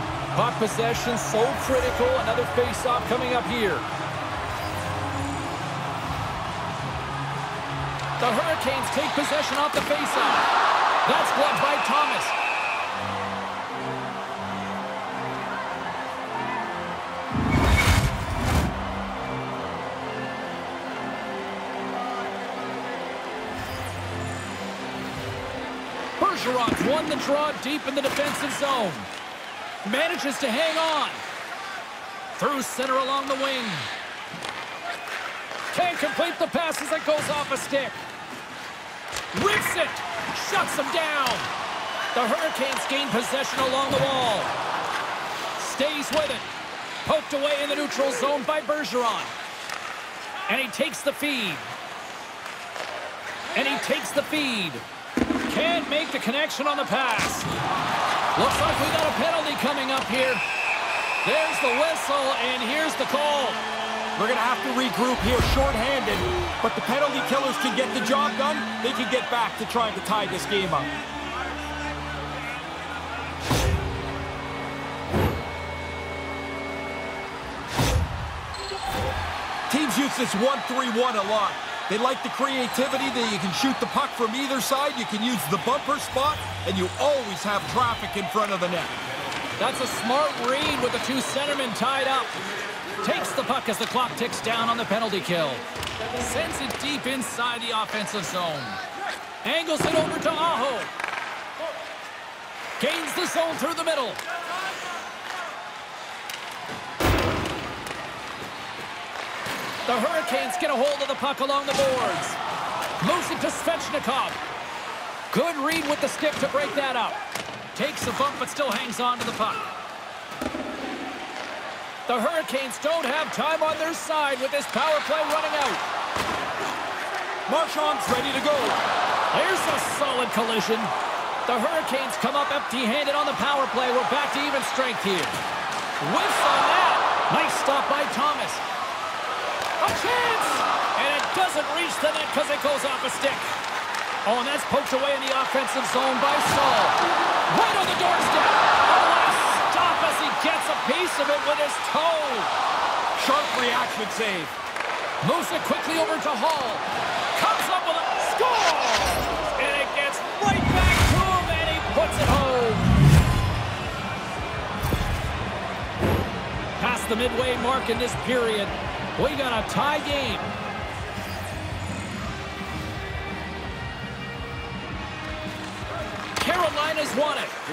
Puck possession so critical. Another face-off coming up here. The Hurricanes take possession off the faceoff. That's blocked by Thomas. Bergeron's won the draw deep in the defensive zone. Manages to hang on. Through center along the wing. Can't complete the pass as it goes off a stick. Rips it. Shuts them down. The Hurricanes gain possession along the wall. Stays with it. Poked away in the neutral zone by Bergeron. And he takes the feed. And he takes the feed. Can't make the connection on the pass. Looks like we got a penalty coming up here. There's the whistle, and here's the call. We're going to have to regroup here short-handed, but the penalty killers can get the job done. They can get back to trying to tie this game up. Teams use this 1-3-1 a lot. They like the creativity that you can shoot the puck from either side. You can use the bumper spot, and you always have traffic in front of the net. That's a smart read with the two centermen tied up. Takes the puck as the clock ticks down on the penalty kill. Sends it deep inside the offensive zone. Angles it over to Aho. Gains the zone through the middle. The Hurricanes get a hold of the puck along the boards. Moves it to Svechnikov. Good read with the stick to break that up. Takes a bump but still hangs on to the puck. The Hurricanes don't have time on their side with this power play running out. Marchand's ready to go. There's a solid collision. The Hurricanes come up empty-handed on the power play. We're back to even strength here. Whiffs on that. Nice stop by Thomas. A chance! And it doesn't reach the net because it goes off a stick. Oh, and that's poked away in the offensive zone by Saul. Right on the doorstep. A last stop as he gets a piece of it with his toe. Sharp reaction save. Moves it quickly over to Hall. Comes up with a score! And it gets right back to him, and he puts it home. Past the midway mark in this period, we got a tie game. Carolina's won it.